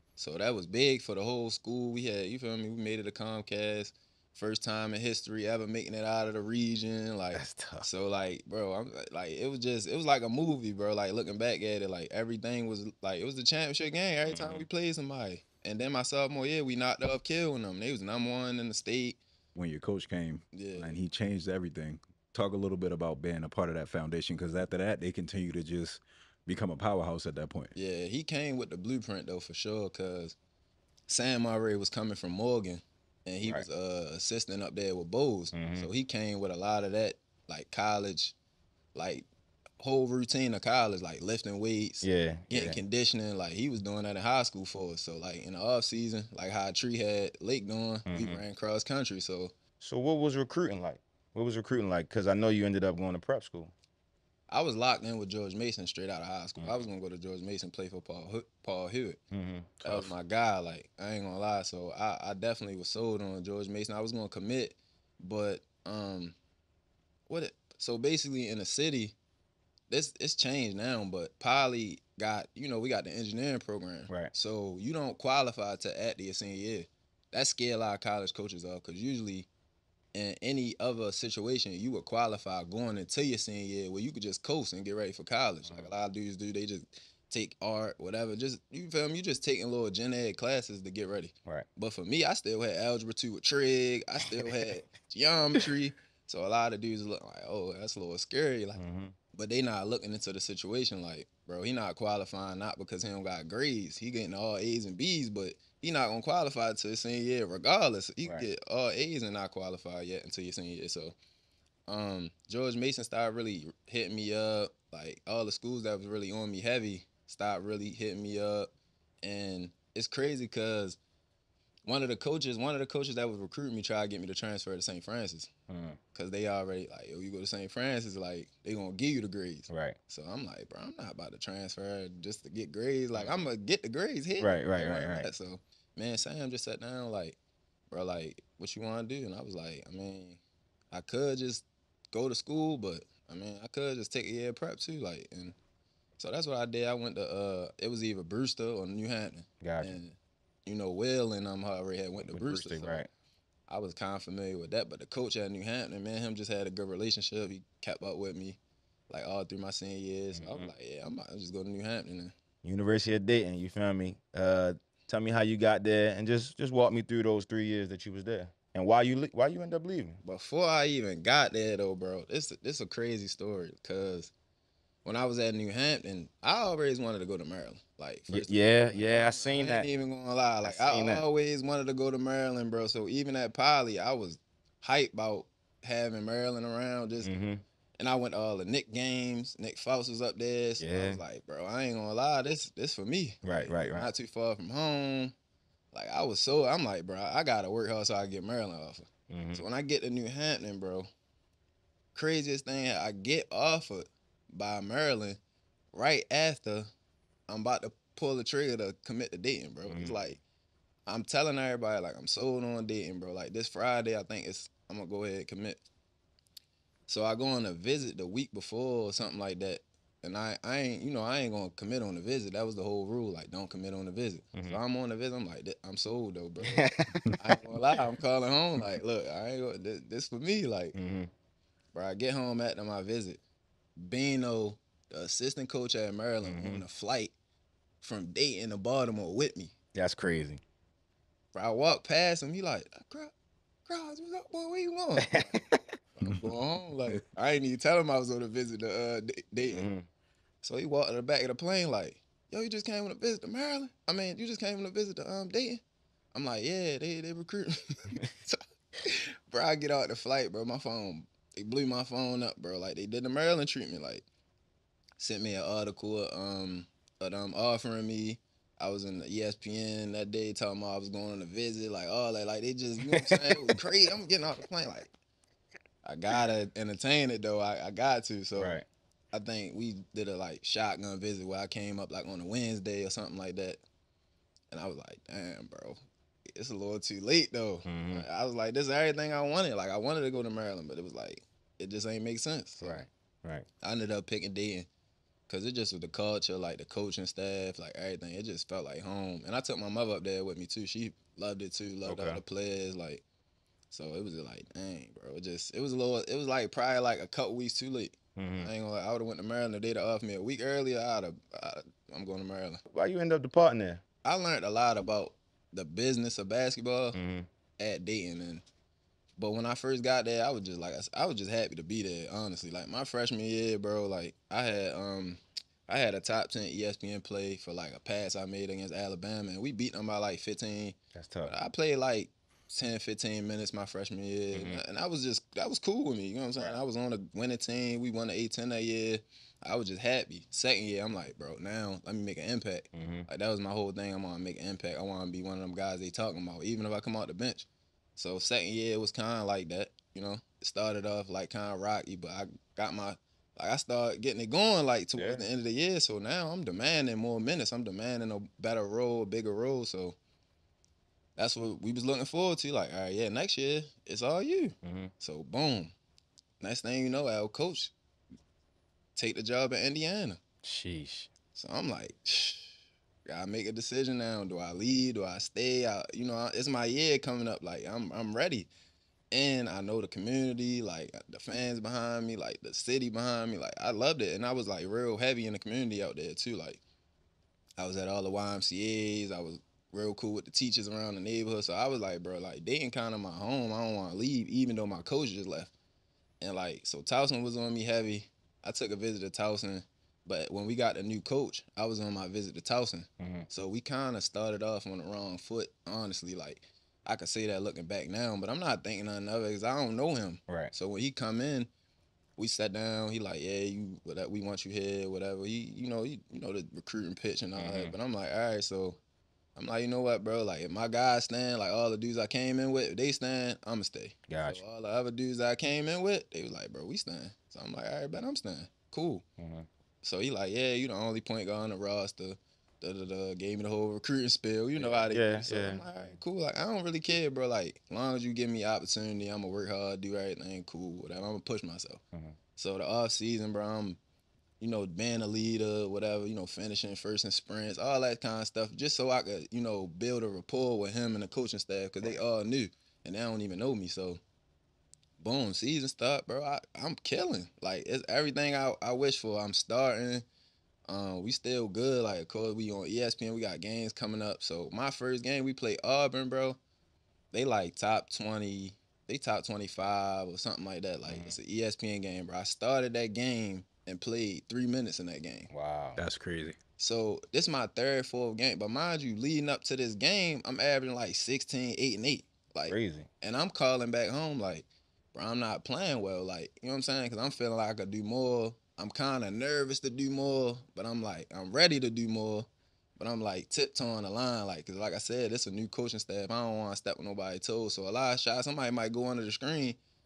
So that was big for the whole school. We had, you feel me? We made it to Comcast. First time in history ever making it out of the region. Like That's tough. so like, bro, I'm like it was just it was like a movie, bro. Like looking back at it, like everything was like it was the championship game every time Mhm. we played somebody. And then my sophomore year, we knocked off killing them. They was number one in the state. when your coach came Yeah. and he changed everything. Talk a little bit about being a part of that foundation because after that, they continue to just become a powerhouse at that point. Yeah, he came with the blueprint though for sure, cause Sam already was coming from Morgan, and he Right. was uh assistant up there with Bowes. Mhm. So he came with a lot of that like college, like whole routine of college, like lifting weights, Yeah. getting yeah. conditioning. Like he was doing that in high school for us. So like in the off season, like how Tree had Lake doing, we Mhm. ran cross country. So So what was recruiting like? What was recruiting like? Because I know you ended up going to prep school. I was locked in with George Mason straight out of high school. I Mhm. was gonna go to George Mason play for Paul Paul Hewitt. Mm-hmm. That was my guy. Like I ain't gonna lie. So I, I definitely was sold on George Mason. I was gonna commit, but um, what? It, so basically in the city, this it's changed now. But Poly got you know we got the engineering program. Right. So you don't qualify to at the senior year. That scare a lot of college coaches off because usually. In any other situation, you would qualify going into your senior year where you could just coast and get ready for college. Like a lot of dudes do, they just take art, whatever. Just you feel me? You just taking little gen ed classes to get ready. Right. But for me, I still had algebra two with trig. I still had geometry. So a lot of dudes look like, oh, that's a little scary. Like, Mm-hmm. but they not looking into the situation. Like, bro, he not qualifying not because he don't got grades. He getting all A's and B's, but he not gonna qualify to his senior year regardless. He Right. get all A's and not qualify yet until your senior year. So, um, George Mason started really hitting me up. Like all the schools that was really on me heavy started really hitting me up, and it's crazy because one of the coaches, one of the coaches that was recruiting me, tried to get me to transfer to St. Francis Mm, because they already like, yo, you go to St. Francis, like they gonna give you the grades. right. So I'm like, bro, I'm not about to transfer just to get grades. Like I'm gonna get the grades here. Right, right, right, right. So man, Sam just sat down like, bro, like, what you want to do? And I was like, I mean, I could just go to school, but I mean, I could just take a year of prep too, like, and so that's what I did. I went to uh, it was either Brewster or New Hampton, Gotcha. and you know, Will and um already had went to With Brewster, Brewster, so right. I was kind of familiar with that. But the coach at New Hampton, man, him just had a good relationship. He kept up with me, like all through my senior years. So I was like, yeah, I'm about to just go to New Hampton. And University of Dayton, you feel me? Uh, tell me how you got there, and just just walk me through those three years that you was there, and why you why you end up leaving. Before I even got there though, bro, this this a crazy story because when I was at New Hampton, I always wanted to go to Maryland. Like yeah, yeah, I seen I ain't that. even gonna lie. Like I I, that. always wanted to go to Maryland, bro. So even at Poly, I was hyped about having Maryland around. Just hmm and I went to all the Nick games. Nick Faust was up there. So I Yeah. was like, bro, I ain't gonna lie, this this for me. Right, right, right. Not too far from home. Like I was so I'm like, bro, I gotta work hard so I can get Maryland offer. hmm So when I get to New Hampton, bro, craziest thing I get offered by Maryland right after I'm about to pull the trigger to commit to Dayton, bro. It's Mhm. like I'm telling everybody like I'm sold on Dayton, bro. Like this Friday, I think it's I'm gonna go ahead and commit. So I go on a visit the week before or something like that. And I, I ain't, you know, I ain't gonna commit on a visit. That was the whole rule, like don't commit on a visit. Mhm. So I'm on a visit. I'm like, I'm sold though, bro. I ain't gonna lie. I'm calling home. Like, look, I ain't gonna, this, this for me. Like, hmm bro, I get home after my visit. Bino, the assistant coach at Maryland, Mhm. on a flight from Dayton to Baltimore with me. That's crazy. Bro, I walk past him. He like, Cross, Cross, what's up, boy? Where you going? Home. Like, I ain't even tell him I was on a visit to uh, Day- Dayton. Mhm. So he walked to the back of the plane like, yo, you just came on a visit to Maryland? I mean, you just came on a visit to um Dayton? I'm like, yeah, they they recruit. so, bro, I get out the flight, bro. My phone, they blew my phone up, bro. Like they did the Maryland treatment. Like, sent me an article, um, of them offering me. I was in the ESPN that day talking about I was going on a visit, like all that. Like they just, you know what I'm saying? It was crazy. I'm getting off the plane, like, I gotta entertain it though. I, I got to. So right. I think we did a like shotgun visit where I came up like on a Wednesday or something like that. And I was like, damn, bro. It's a little too late though. Mhm. Like, I was like, this is everything I wanted. Like I wanted to go to Maryland, but it was like, it just ain't make sense. So Right. Right. I ended up picking Dayton. Cause it just was the culture, like the coaching staff, like everything. It just felt like home. And I took my mother up there with me too. She loved it too, loved Okay. all the players, like so it was like, dang, bro. It just it was a little it was like probably like a couple weeks too late. hmm I ain't gonna. I would have went to Maryland if they'd have offered me a week earlier. I'd have. I'd, I'm going to Maryland. Why you end up departing there? I learned a lot about the business of basketball hmm at Dayton, and but when I first got there, I was just like I was just happy to be there. Honestly, like my freshman year, bro. Like I had um. I had a top 10 ESPN play for like a pass I made against Alabama, and we beat them by like 15. That's tough. But I played like 10, 15 minutes my freshman year. Mhm. And that was just, that was cool with me. You know what I'm saying? Right. I was on a winning team. We won the A10 that year. I was just happy. Second year, I'm like, bro, now let me make an impact. hmm Like that was my whole thing. I want to make an impact. I want to be one of them guys they talking about, even if I come out the bench. So second year it was kind of like that. You know, it started off like kind of rocky, but I got my like I started getting it going like towards Yeah. the end of the year. So now I'm demanding more minutes. I'm demanding a better role, a bigger role. So that's what we was looking forward to. Like, all right, yeah, next year it's all you. hmm So boom, next thing you know, our coach take the job at Indiana. Sheesh. So I'm like, gotta make a decision now. Do I leave? Do I stay? I, you know, it's my year coming up. Like I'm, I'm ready, and I know the community, like the fans behind me, like the city behind me. Like I loved it, and I was like real heavy in the community out there too. Like I was at all the YMCA's. I was real cool with the teachers around the neighborhood. So I was like, bro, like they Dayton kind of my home. I don't want to leave, even though my coach just left. And like, so Towson was on me heavy. I took a visit to Towson. But when we got a new coach, I was on my visit to Towson. hmm So we kind of started off on the wrong foot, honestly. Like, I could say that looking back now, but I'm not thinking nothing of it because I don't know him. Right. So when he come in, we sat down. He like, yeah, you, whatever, we want you here, whatever. He, you know, he, you know the recruiting pitch and all Mhm. that. But I'm like, all right, so I'm like, you know what, bro? Like, if my guys stand, like all the dudes I came in with, if they stand, I'ma stay. Gotcha. So all the other dudes I came in with, they was like, bro, we stand. So I'm like, all right, bet I'm stand. Cool. hmm So he like, yeah, you the only point guard on the roster. Da, da, da, gave me the whole recruiting spill. You know how they Yeah, do. So yeah. I'm like, all right, cool. Like I don't really care, bro. Like as long as you give me opportunity, I'm gonna work hard, do everything cool, whatever. I'm gonna push myself. Mhm. So the off season, bro, I'm, you know, being a leader, whatever, you know, finishing first in sprints, all that kind of stuff, just so I could, you know, build a rapport with him and the coaching staff, cause they all new and they don't even know me. So, boom, season start, bro. I, I'm killing. Like it's everything I, I wish for. I'm starting. Um, we still good. Like, of course, we on ESPN. We got games coming up. So my first game, we play Auburn, bro. They like top twenty. They top twenty five or something like that. Like Mhm. it's an ESPN game, bro. I started that game and played three minutes in that game. Wow. That's crazy. So this is my third, fourth game. But mind you, leading up to this game, I'm averaging like 16, 8, and 8. Like Crazy. and I'm calling back home like, bro, I'm not playing well. Like, you know what I'm saying? Because I'm feeling like I could do more. I'm kind of nervous to do more, but I'm like, I'm ready to do more. But I'm like tiptoeing the line, like, cause like I said, it's a new coaching staff. I don't want to step on nobody's toes. So a lot of shots, somebody might go under the screen.